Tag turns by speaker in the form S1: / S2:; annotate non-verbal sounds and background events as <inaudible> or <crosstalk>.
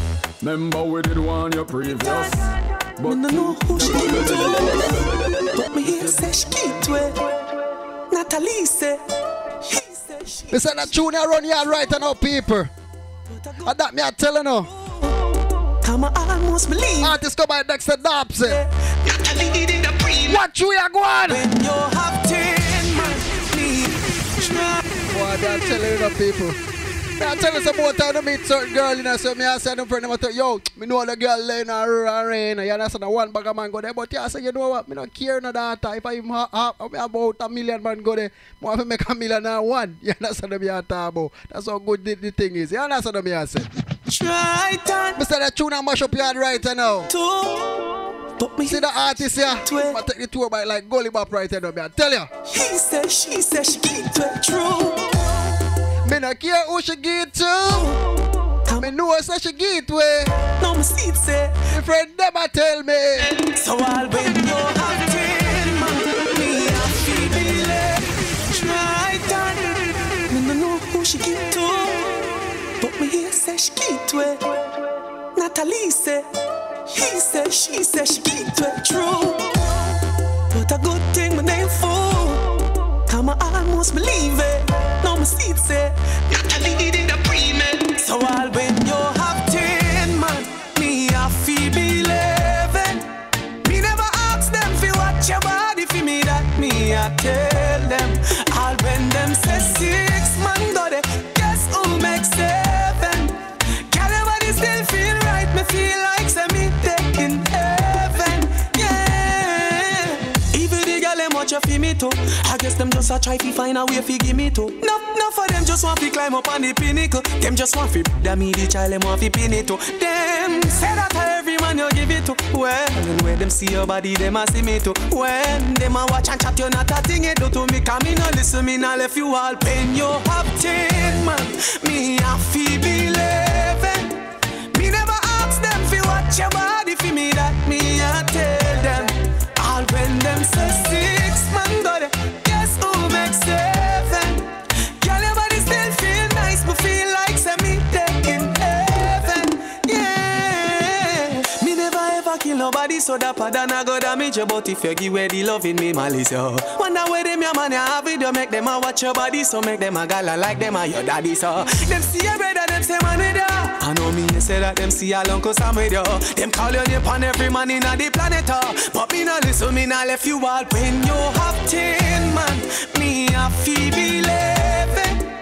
S1: Remember we did one your previous. But
S2: Me no know who she <laughs> into But me hear say she get way Natalie say He say she
S3: Listen, that tune I run here right now, people. And that me I telling you.
S2: Come I almost believe
S3: Artist go by Dexta Daps.
S2: Natalie did a premium
S3: What you are going?
S2: When you have ten man, me try.
S3: Boy, I'm telling you the people. I tell you some more time to meet certain girl, you know, so me I say them friend I tell yo, me know the girl laying her rain, you understand, one bag of man go there, but yeah, I say, you know what, me don't care no data, if I even have, have about a million man go there, me have to make a million and one, <laughs> you understand me I talk about, that's how good the, the thing is, you understand me I say.
S2: Try that.
S3: Me say that tune and mash up yard right now.
S2: Two. But me
S3: See the artist here, I take the tour by like Gully Bop right now, me I tell you.
S2: He said, she said, she keep it true.
S3: Me no care who she get to. Me know say she get way.
S2: No, me see it say.
S3: The friend never tell me.
S2: So I'll you have ten man, me a feel believe. Try that. Me no know who she get to, but me hear say she get way. Natalie say, he say, she say she get way true. But a good thing my name fool. Come I almost believe it. See eh? it say, Natalie did the pre So I'll when you have ten man, me a feel believe Me never ask them fi watch your body fi me that me I tell I guess them just a try fi find a way fi give me too. No, no for them just want fi climb up on the pinnacle. Them just want fi that me the child them want fi pin it to. Them say that to every man you give it to. Well, when them see your body, them a see me too. When them a watch and chat, you not a thing it do to me. Come me no listen, me no left you all pain. You have ten man, me a fi believe Me never ask them fi watch your body fi me that me a tell them. All when them say six guess who makes seven? Girl, your body still feel nice, but feel like taking heaven. Yeah, me never ever kill nobody, so that than I go damage your But if you give away the loving me, malice yo. Wonder where them your man you have it, you make them a watch your body, so make them a gala like them a your daddy, so them see your brother, them say man with you. I know me, you say that them see your uncle Sam with you. Them call your name on every man in the planet, uh. but me no listen, me no left you all when you have ten man. Me a feel believe